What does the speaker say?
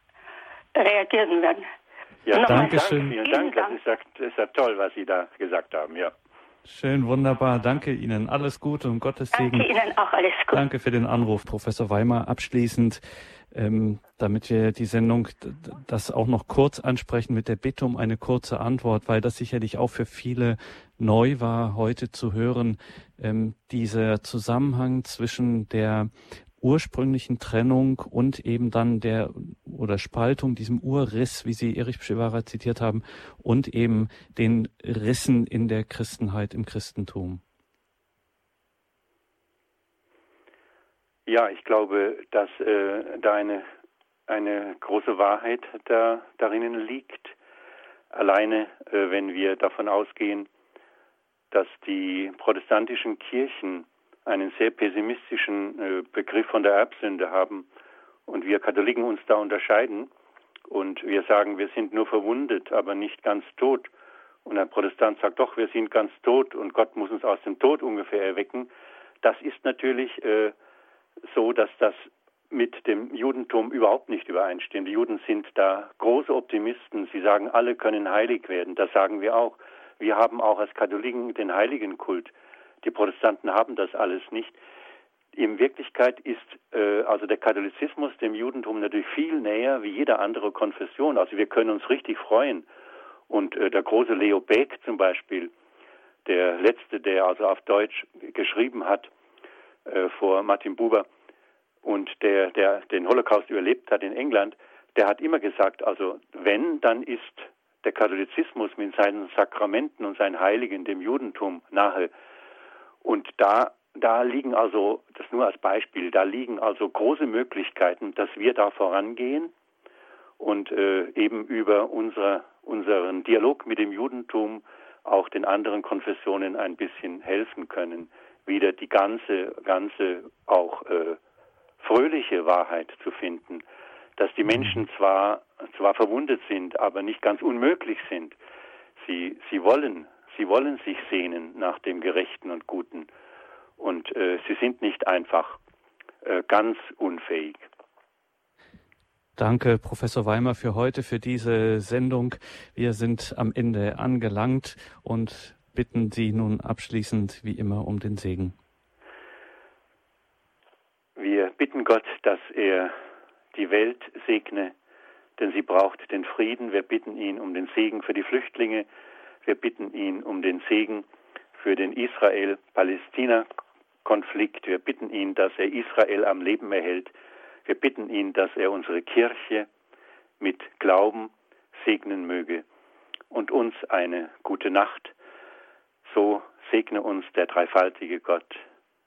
reagieren werden. Ja, danke schön. Vielen Dank. Das ist, ja, das ist ja toll, was Sie da gesagt haben. Ja. Schön, wunderbar. Danke Ihnen. Alles Gute und Gottes Segen. Danke Ihnen auch alles Gute. Danke für den Anruf, Professor Weimar. Abschließend, ähm, damit wir die Sendung das auch noch kurz ansprechen mit der Bitte um eine kurze Antwort, weil das sicherlich auch für viele neu war, heute zu hören, ähm, dieser Zusammenhang zwischen der ursprünglichen Trennung und eben dann der oder Spaltung, diesem Urriss, wie Sie Erich Pschewara zitiert haben, und eben den Rissen in der Christenheit, im Christentum? Ja, ich glaube, dass äh, da eine, eine große Wahrheit da, darin liegt. Alleine, äh, wenn wir davon ausgehen, dass die protestantischen Kirchen einen sehr pessimistischen äh, Begriff von der Erbsünde haben und wir Katholiken uns da unterscheiden und wir sagen, wir sind nur verwundet, aber nicht ganz tot. Und ein Protestant sagt doch, wir sind ganz tot und Gott muss uns aus dem Tod ungefähr erwecken. Das ist natürlich äh, so, dass das mit dem Judentum überhaupt nicht übereinstimmt. Die Juden sind da große Optimisten. Sie sagen, alle können heilig werden. Das sagen wir auch. Wir haben auch als Katholiken den Heiligenkult. Die Protestanten haben das alles nicht. In Wirklichkeit ist äh, also der Katholizismus dem Judentum natürlich viel näher wie jede andere Konfession. Also wir können uns richtig freuen. Und äh, der große Leo Beck zum Beispiel, der letzte, der also auf Deutsch geschrieben hat äh, vor Martin Buber und der, der den Holocaust überlebt hat in England, der hat immer gesagt, also wenn, dann ist der Katholizismus mit seinen Sakramenten und seinen Heiligen dem Judentum nahe. Und da, da liegen also, das nur als Beispiel, da liegen also große Möglichkeiten, dass wir da vorangehen und äh, eben über unsere, unseren Dialog mit dem Judentum auch den anderen Konfessionen ein bisschen helfen können, wieder die ganze, ganze auch äh, fröhliche Wahrheit zu finden, dass die Menschen zwar, zwar verwundet sind, aber nicht ganz unmöglich sind. Sie, sie wollen Sie wollen sich sehnen nach dem Gerechten und Guten. Und äh, sie sind nicht einfach äh, ganz unfähig. Danke, Professor Weimer, für heute, für diese Sendung. Wir sind am Ende angelangt und bitten Sie nun abschließend wie immer um den Segen. Wir bitten Gott, dass er die Welt segne, denn sie braucht den Frieden. Wir bitten ihn um den Segen für die Flüchtlinge, wir bitten ihn um den Segen für den Israel-Palästina-Konflikt. Wir bitten ihn, dass er Israel am Leben erhält. Wir bitten ihn, dass er unsere Kirche mit Glauben segnen möge und uns eine gute Nacht. So segne uns der dreifaltige Gott,